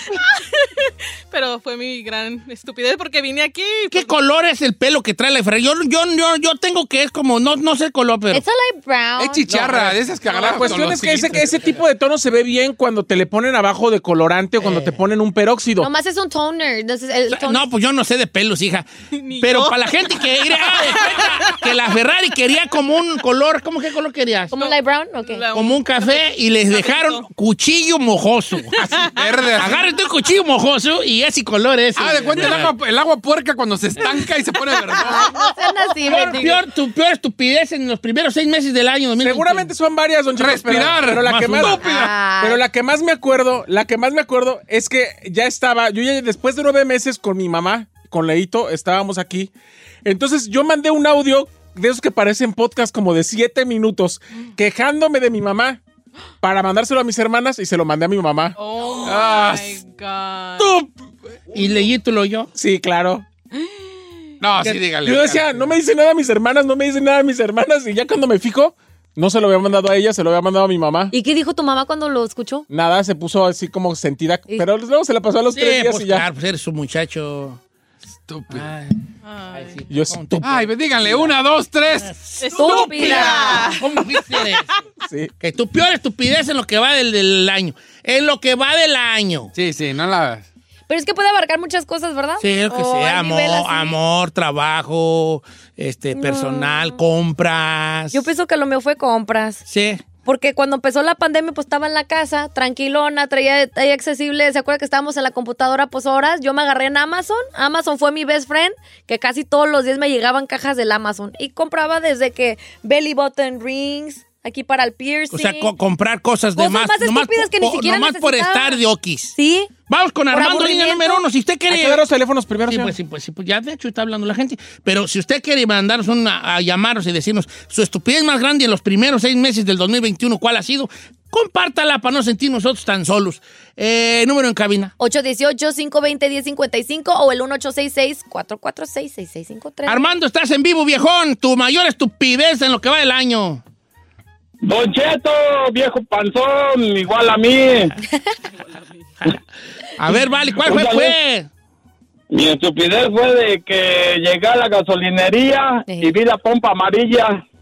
Pero fue mi gran estupidez porque vine aquí. y ¿Qué color es el pelo que trae la Ferrari? Yo, yo, yo, yo tengo que es como, no, no sé el color, pero... It's a light brown. Es chicharra, No, de esas que agarran La cuestión con es los que ese, hilitos. ese tipo de tono se ve bien cuando te le ponen abajo de colorante o cuando te ponen un peróxido. Nomás es un toner. Entonces, el toner- No, pues yo no sé de pelos, hija. Pero para la gente que "Ah, irá que la Ferrari quería como un color, ¿cómo qué color querías? ¿Como un light brown? Ok. La- Como un café y les dejaron cuchillo mojoso. Así. Verde. así. Agárrate un cuchillo mojoso y ese color ese. Ah, de cuenta el agua, el agua puerca cuando se estanca y se pone Ah, verdosa. No sean así, Peor, mendigos. peor, tu peor estupidez en los primeros seis meses del año 2021. Seguramente son varias, don Chico, Respirar, Pero, pero la más que más, estúpida. pero la que más me acuerdo, la que más me acuerdo es que ya estaba, yo ya después de nueve meses con mi mamá, con Leito, estábamos aquí. Entonces yo mandé un audio de esos que parecen podcast como de siete minutos, Mm. quejándome de mi mamá para mandárselo a mis hermanas y se lo mandé a mi mamá. Ah, Oh my God. Y leí tú lo yo. Sí, claro. No, sí, dígale. Yo decía, no me dice nada a mis hermanas, no me dice nada a mis hermanas y ya cuando me fijo, no se lo había mandado a ella, se lo había mandado a mi mamá. ¿Y qué dijo tu mamá cuando lo escuchó? Nada, se puso así como sentida. Y- Pero luego se la pasó a los Sí, tres días pues y ya. claro, pues eres un muchacho. Estúpido. Ay. Ay, sí, Yo tonto. estúpido. Ay, pues díganle, una, dos, tres. ¡Estúpida! ¿Cómo viste eso? Sí. Que tu peor estupidez en lo que va del, del año. En lo que va del año. Sí, sí, no la. Pero es que puede abarcar muchas cosas, ¿verdad? Sí, lo que O al sea, amor, nivel así. amor, trabajo, este, personal, compras. Yo pienso que lo mío fue compras. Sí. Porque cuando empezó la pandemia, pues estaba en la casa, tranquilona, traía ahí accesible. ¿Se acuerda que estábamos en la computadora pues horas? Yo me agarré en Amazon. Amazon fue mi best friend, que casi todos los días me llegaban cajas del Amazon. Y compraba desde que belly button rings, aquí para el piercing. O sea, co- comprar cosas, de Cosas más. más nomás estúpidas que ni po- siquiera nomás por necesitaba. estar de okis. Sí. Vamos con Por Armando, línea aburrimiento. número uno. Si usted quiere... Hay que dar los teléfonos primero, Sí, señor. pues, sí, pues, sí, pues ya de hecho está hablando la gente. Pero si usted quiere mandarnos una, a llamarnos y decirnos su estupidez más grande en los primeros seis meses del 2021, ¿cuál ha sido? Compártala para no sentir nosotros tan solos. Eh, número en cabina. 818-520-1055 o el 1866-446-6653. Armando, estás en vivo, viejón. Tu mayor estupidez en lo que va del año. Don Cheto, Oh, viejo panzón, igual a mí. A ver, vale, ¿cuál fue? pues? Ándale. fue? Mi estupidez fue de que llegué a la gasolinería Sí. y vi la pompa amarilla.